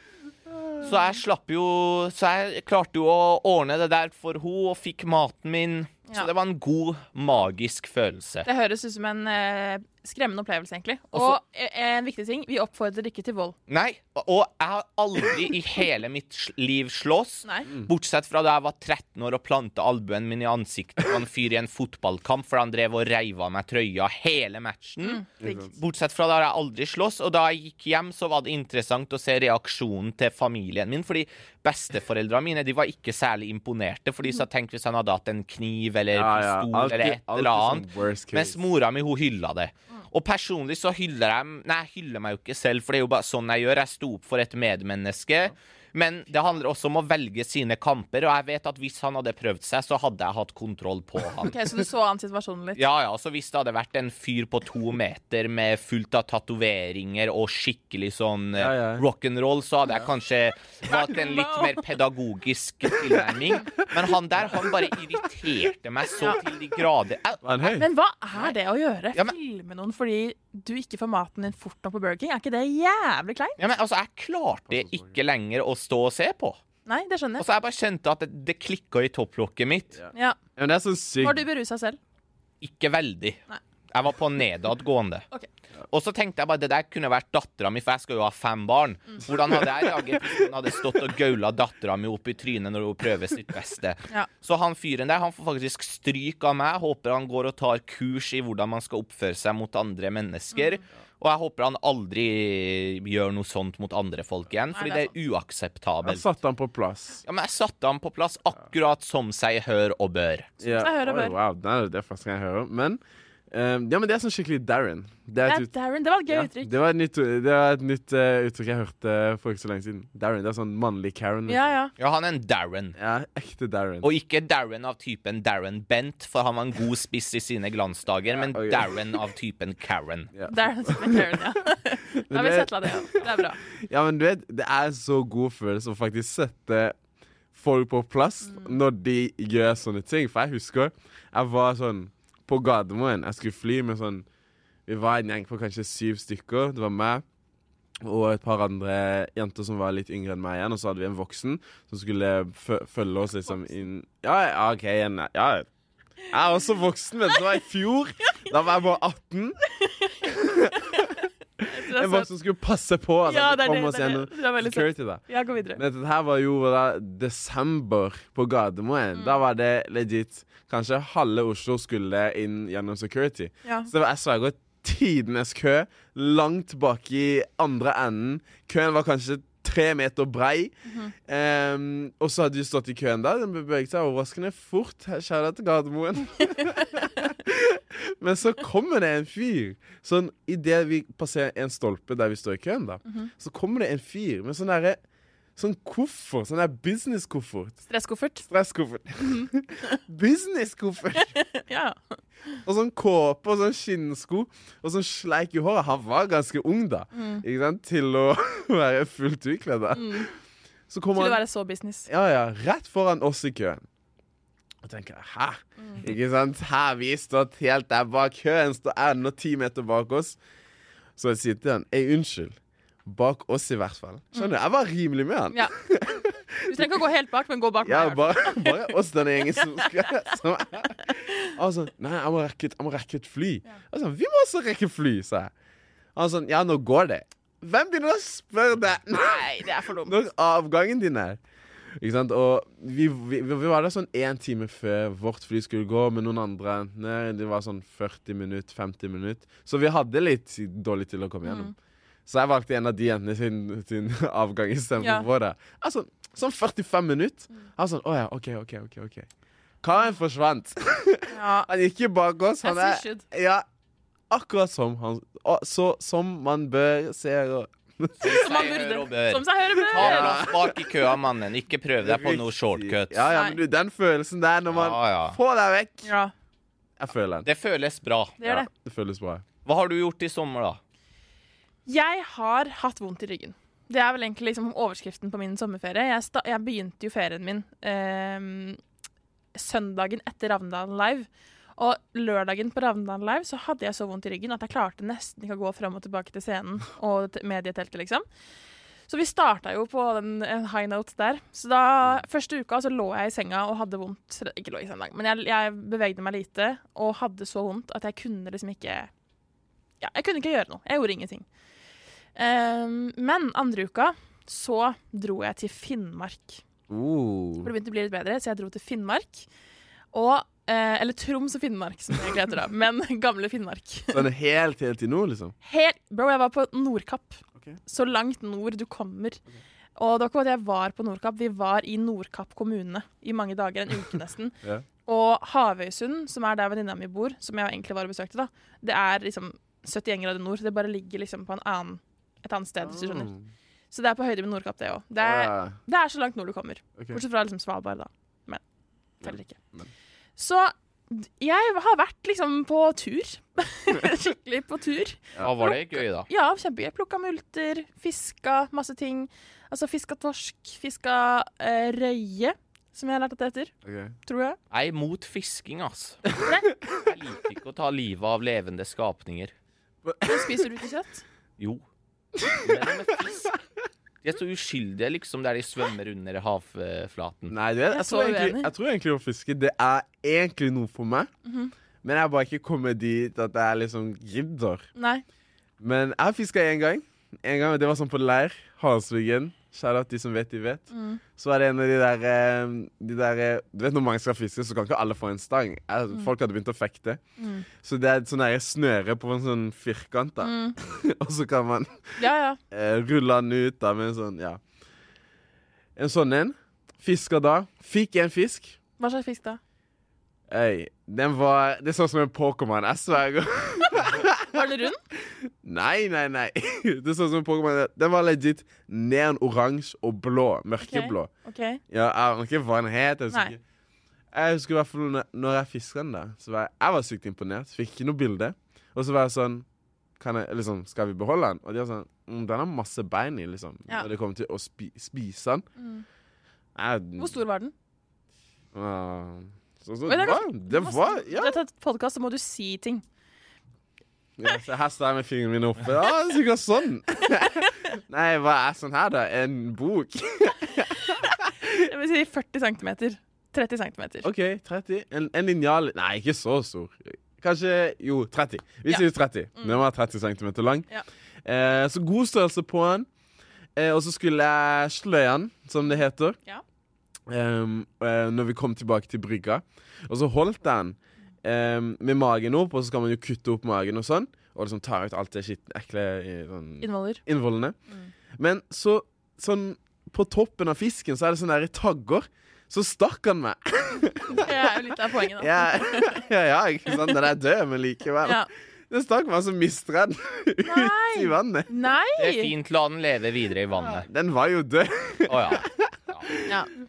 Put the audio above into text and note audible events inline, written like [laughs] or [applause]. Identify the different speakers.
Speaker 1: Så jeg slapp jo Så jeg klarte jo å ordne det der for henne og fikk maten min.
Speaker 2: Ja.
Speaker 1: Så det var en god, magisk følelse.
Speaker 2: Det høres ut som en eh, skremmende opplevelse, egentlig.
Speaker 1: Og så-
Speaker 2: eh, en viktig ting, vi oppfordrer ikke til vold.
Speaker 1: Nei, og jeg har aldri i hele mitt liv slåss.
Speaker 2: Nei.
Speaker 1: Bortsett fra da jeg var 13 år og planta albuen min i ansiktet på en fyr i en fotballkamp for han drev og reiv av meg trøya hele matchen.
Speaker 2: Mm.
Speaker 1: Bortsett fra da har jeg aldri slåss, og da jeg gikk hjem, så var det interessant å se reaksjonen til familien min, fordi besteforeldrene mine de var ikke særlig imponerte, for de sa tenk hvis han hadde hatt en kniv eller pistol
Speaker 3: Alltid-
Speaker 1: eller et eller
Speaker 3: sånn
Speaker 1: annet. Mens mora mi, hun hylla det. Og personlig så hyller jeg Nei, jeg hyller meg jo ikke selv, for det er jo bare sånn jeg gjør. Jeg sto opp for et medmenneske. Men det handler også om å velge sine kamper, og jeg vet at hvis han hadde prøvd seg, så hadde jeg hatt kontroll på [laughs] han.
Speaker 2: Ok, Så du så an situasjonen litt?
Speaker 1: Ja, ja, så hvis det hadde vært en fyr på to meter med fullt av tatoveringer og skikkelig sånn eh,
Speaker 3: Ja, ja.
Speaker 1: rock'n'roll, så hadde jeg kanskje [laughs] valgt en litt mer pedagogisk tilnærming. Men han der, han bare irriterte meg så til de grader. Jeg?
Speaker 2: Men hva er det å gjøre?
Speaker 1: Ja, men-
Speaker 2: Filme noen fordi du ikke får maten din fort nok på Burger King? Er ikke det jævlig kleint?
Speaker 1: ja, men altså, jeg klarte ikke lenger å stå og se på.
Speaker 2: Nei, det skjønner
Speaker 1: Og
Speaker 2: jeg.
Speaker 1: så jeg bare kjente at det, det klikka i topplokket mitt.
Speaker 3: Ja.
Speaker 2: Ja.
Speaker 3: Ja, men det er så sykt.
Speaker 2: Var du berusa selv?
Speaker 1: Ikke veldig.
Speaker 2: Nei.
Speaker 1: Jeg var på nedadgående. [laughs]
Speaker 2: Ok.
Speaker 1: Og så tenkte jeg bare det der kunne vært dattera mi, for jeg skal jo ha fem barn.
Speaker 2: Mm.
Speaker 1: Hvordan hadde jeg [laughs] reagert hvis hun hadde stått og gaula dattera mi opp i trynet når hun prøver sitt beste?
Speaker 2: Ja.
Speaker 1: Så han fyren der han får faktisk stryk av meg. Håper han går og tar kurs i hvordan man skal oppføre seg mot andre mennesker. Og jeg håper han aldri gjør noe sånt mot andre folk igjen, fordi
Speaker 2: det er
Speaker 1: er
Speaker 3: Jeg
Speaker 1: uakseptabelt.
Speaker 3: satte han på plass.
Speaker 1: Ja, men jeg satte han på plass akkurat som seg hør og bør.
Speaker 3: Ja.
Speaker 2: jeg hører
Speaker 3: Oi,
Speaker 2: bør.
Speaker 3: wow, det er det første gang jeg hører. Men eh, ja, men det er sånn skikkelig Darren. Det er
Speaker 2: Ja,
Speaker 3: et
Speaker 2: Darren, det var et gøy
Speaker 3: ja,
Speaker 2: uttrykk.
Speaker 3: det var et nytt, det var et nytt uh, uttrykk jeg hørte for ikke så lenge siden. Darren, det er sånn mannlig Karen.
Speaker 2: Ja, ja.
Speaker 1: Ja, han er en Darren.
Speaker 3: Ja, ekte Darren.
Speaker 1: Og ikke Darren av typen Darren Bent, for han var en god spiss i sine glansdager, men
Speaker 3: okay.
Speaker 1: Darren av typen Karen. [laughs]
Speaker 3: Ja.
Speaker 2: Darren som er Karen, ja. [laughs] Da har vi
Speaker 3: det-
Speaker 2: settla det. Ja. Det er bra.
Speaker 3: Ja, men du vet, det er så god følelse å faktisk sette folk på plass når de gjør sånne ting. For jeg husker jeg var sånn på Gardermoen. Jeg skulle fly med sånn Vi var en gjeng på kanskje syv stykker. Det var meg og et par andre jenter som var litt yngre enn meg igjen. Og så hadde vi en voksen som skulle følge oss liksom inn Ja, ja, OK. En, ja. Jeg er også voksen, men. Det var i fjor. Da var jeg bare 18. [laughs]
Speaker 2: Det var
Speaker 3: som skulle passe på at
Speaker 2: Ja, det
Speaker 3: kom oss gjennom security. da
Speaker 2: Ja, gå videre.
Speaker 3: dette her var jo da desember på Gardermoen.
Speaker 2: Mm.
Speaker 3: Da var det legit Kanskje halve Oslo skulle inn gjennom security.
Speaker 2: Ja.
Speaker 3: Så det var jeg sverger tidenes kø langt bak i andre enden. Køen var kanskje tre meter brei.
Speaker 2: Mm
Speaker 3: -hmm. um, og så hadde vi stått i køen der. Den beveget seg overraskende fort. Kjære til Gardermoen. [laughs] Men så kommer det en fyr. Sånn idet vi passerer en stolpe der vi står i køen, da,
Speaker 2: Mhm.
Speaker 3: så kommer det en fyr med sånn derre Sånn koffert. Sånn der businesskoffert.
Speaker 2: Stresskoffert.
Speaker 3: Stresskoffert.
Speaker 2: Mhm. [laughs]
Speaker 3: businesskoffert. [laughs]
Speaker 2: Ja.
Speaker 3: Og sånn kåpe og sånn skinnsko og sånn sleik i håret. Han var ganske ung, da.
Speaker 2: Mm.
Speaker 3: Ikke sant? Til å [laughs] være fullt utkledd. Mm.
Speaker 2: Til å være så business.
Speaker 3: ja, ja, rett foran oss i køen. Og tenker hæ?
Speaker 2: Mm.
Speaker 3: Ikke sant? Her vi stått helt der bak køen, står enda ti meter bak oss. Så jeg sier til han, ei, unnskyld. Bak oss i hvert fall. Skjønner du? Jeg var rimelig med han.
Speaker 2: Mm. Ja. Du trenger ikke å gå helt bak, men gå bak
Speaker 3: Ja,
Speaker 2: meg.
Speaker 3: bare, bare oss denne gjengen som skal som. Altså, nei, jeg må rekke, et- jeg må rekke et fly. Altså, vi må også rekke fly, sa jeg. Han sånn, ja, nå går det. Hvem begynner å spørre deg
Speaker 2: Nei, det er for dumt.
Speaker 3: når avgangen din er? Ikke sant? Og vi, vi, vi var der sånn én time før vårt fly skulle gå, med noen andre. Nei, det var sånn 40 minutter, 50 minutter. Så vi hadde litt dårlig til å komme gjennom. Så jeg valgte en av de jentene sin, sin [laughs] avgang istedenfor
Speaker 2: Ja.
Speaker 3: ja. vår. Altså, sånn 45 minutter. Han sånn Å ja, OK, OK, OK. ok Karen forsvant. [laughs]
Speaker 2: Ja.
Speaker 3: Han gikk jo bak oss. Han er. Ja, akkurat som han å, Så som man bør se og
Speaker 2: Som man burde. Som seg høre
Speaker 1: Ta
Speaker 2: bør.
Speaker 1: plass bak i køa, mannen. Ikke prøv deg på noe shortcut.
Speaker 3: Ja, ja, men du, den følelsen der når man
Speaker 1: Ja, ja.
Speaker 3: får deg vekk
Speaker 2: Ja,
Speaker 3: Jeg føler den.
Speaker 1: Det føles bra.
Speaker 2: det gjør det.
Speaker 3: Det føles bra.
Speaker 1: Hva har du gjort i sommer, da?
Speaker 2: Jeg har hatt vondt i ryggen. Det er vel egentlig liksom overskriften på min sommerferie. Jeg, jeg begynte jo ferien min eh, søndagen etter Ravndalen Live. Og lørdagen på Ravndalen Live så hadde jeg så vondt i ryggen at jeg klarte nesten ikke å gå fram og tilbake til scenen og medieteltet, liksom. Så vi starta jo på den, en high note der. Så da, første uka så lå jeg i senga og hadde vondt. Ikke lå i senga, men jeg, jeg bevegde meg lite og hadde så vondt at jeg kunne liksom ikke Ja, jeg kunne ikke gjøre noe. Jeg gjorde ingenting. Ehm, men andre uka så dro jeg til Finnmark.
Speaker 3: Uh.
Speaker 2: For det begynte å bli litt bedre, så jeg dro til Finnmark. Og, eh, eller Troms og Finnmark, som det egentlig heter da. Men [laughs] gamle Finnmark.
Speaker 3: Sånn helt, helt til nord, liksom?
Speaker 2: Helt, bro, jeg var på Nordkapp.
Speaker 3: Okay.
Speaker 2: Så langt nord du kommer. Og det var ikke at jeg var på Nordkapp, vi var i Nordkapp kommune i mange dager, en uke nesten. [laughs]
Speaker 3: Ja.
Speaker 2: Og Havøysund, som er der venninna mi bor, som jeg egentlig var og besøkte, da, det er liksom 71 grader nord. Det bare ligger liksom på en annen, et annet sted, hvis du skjønner. Så det er på høyde med Nordkapp, det òg. Det, er- det er så langt nord du kommer.
Speaker 3: Okay.
Speaker 2: Bortsett fra liksom Svalbard, da. Men teller ikke.
Speaker 3: men.
Speaker 2: Så jeg har vært liksom på tur. [laughs] Skikkelig på tur.
Speaker 1: Ja, var det gøy, da?
Speaker 2: Ja, kjempegøy. Plukka multer, fiska masse ting. Altså fiska torsk, fiska uh, røye, som jeg har lært at det heter.
Speaker 3: Ok.
Speaker 2: Tror jeg.
Speaker 1: Jeg er imot fisking, ass.
Speaker 2: Nei.
Speaker 1: Jeg liker ikke å ta livet av levende skapninger.
Speaker 2: Men spiser du ikke kjøtt?
Speaker 1: Jo. Men med fisk De er så uskyldige, liksom, der de svømmer under havflaten.
Speaker 3: Nei, du
Speaker 2: Jeg
Speaker 3: jeg, tror egentlig, jeg tror egentlig å fiske det er egentlig noe for meg.
Speaker 2: Mhm.
Speaker 3: Men jeg har bare ikke kommet dit at jeg liksom gidder.
Speaker 2: Nei.
Speaker 3: Men jeg har fiska én gang. En gang, Det var sånn på leir. Halsviggen. Shout-out de som vet, de vet.
Speaker 2: Mm.
Speaker 3: Så var det en av de der, eh, de der eh, Du vet når mange skal fiske, så kan ikke alle få en stang. Eh, Folk hadde begynt å fekte.
Speaker 2: Mm.
Speaker 3: Så det er sånn snøre på en sånn firkant, da.
Speaker 2: Mm. [laughs]
Speaker 3: og så kan man
Speaker 2: Ja, ja. [laughs]
Speaker 3: rulle den ut da med en sånn, ja. En sånn en. Fiska da. Fikk en fisk.
Speaker 2: Hva slags fisk da?
Speaker 3: Øy, den var Det så ut som en Pokémon, jeg sverger. [laughs]
Speaker 2: Var den rund?
Speaker 3: Nei, nei, nei. [laughs] Det så ut som Pokémon. Den var legit neon oransje og blå. Mørkeblå.
Speaker 2: OK.
Speaker 3: Ja, jeg ikke hva den het. Jeg husker, jeg husker i hvert fall når, jeg fiska den, da. Så var jeg, jeg var sykt imponert. Fikk ikke noe bilde. Og så var jeg sånn kan jeg, liksom, Skal vi beholde den? Og de var sånn mm, Den har masse bein i, liksom.
Speaker 2: Ja.
Speaker 3: Når det kommer til å spi, spise den.
Speaker 2: Mm.
Speaker 3: Jeg,
Speaker 2: Hvor stor var den?
Speaker 3: Uh, så, så, det var, det var Ja.
Speaker 2: Et podkast, så må du si ting.
Speaker 3: Ja så her står jeg med fingrene mine oppe. Ja, er sikkert sånn. [laughs] Nei, hva er sånn her, da? En bok? [laughs]
Speaker 2: Jeg vil si 40 cm. 30 cm.
Speaker 3: OK, 30. En, en linjal Nei, ikke så stor. Kanskje Jo, 30. Vi
Speaker 2: Ja.
Speaker 3: sier 30.
Speaker 2: Mm.
Speaker 3: Den var 30 cm lang.
Speaker 2: Ja.
Speaker 3: Eh, så god størrelse på den. Eh, og så skulle jeg sløye den, som det heter.
Speaker 2: Ja.
Speaker 3: Ehm, eh, når vi kom tilbake til brygga. Og så holdt jeg den ehm, med magen opp, og så skal man jo kutte opp magen og sånn. Og liksom ta ut alt det skitne, ekle sånn,
Speaker 2: Innvoller.
Speaker 3: innvollene.
Speaker 2: Mm.
Speaker 3: Men så sånn på toppen av fisken så er det sånne der tagger. så stakk han meg. [laughs]
Speaker 2: Det er jo litt av poenget, da.
Speaker 3: Ja, ja, ja ikke sant? Den er død, men likevel.
Speaker 2: Ja.
Speaker 3: Den stakk meg, så mister jeg den ut i vannet.
Speaker 2: Nei!
Speaker 1: Det er fint, la den leve videre i vannet.
Speaker 3: Den var jo død.
Speaker 1: Å ja. [laughs]
Speaker 2: Ja.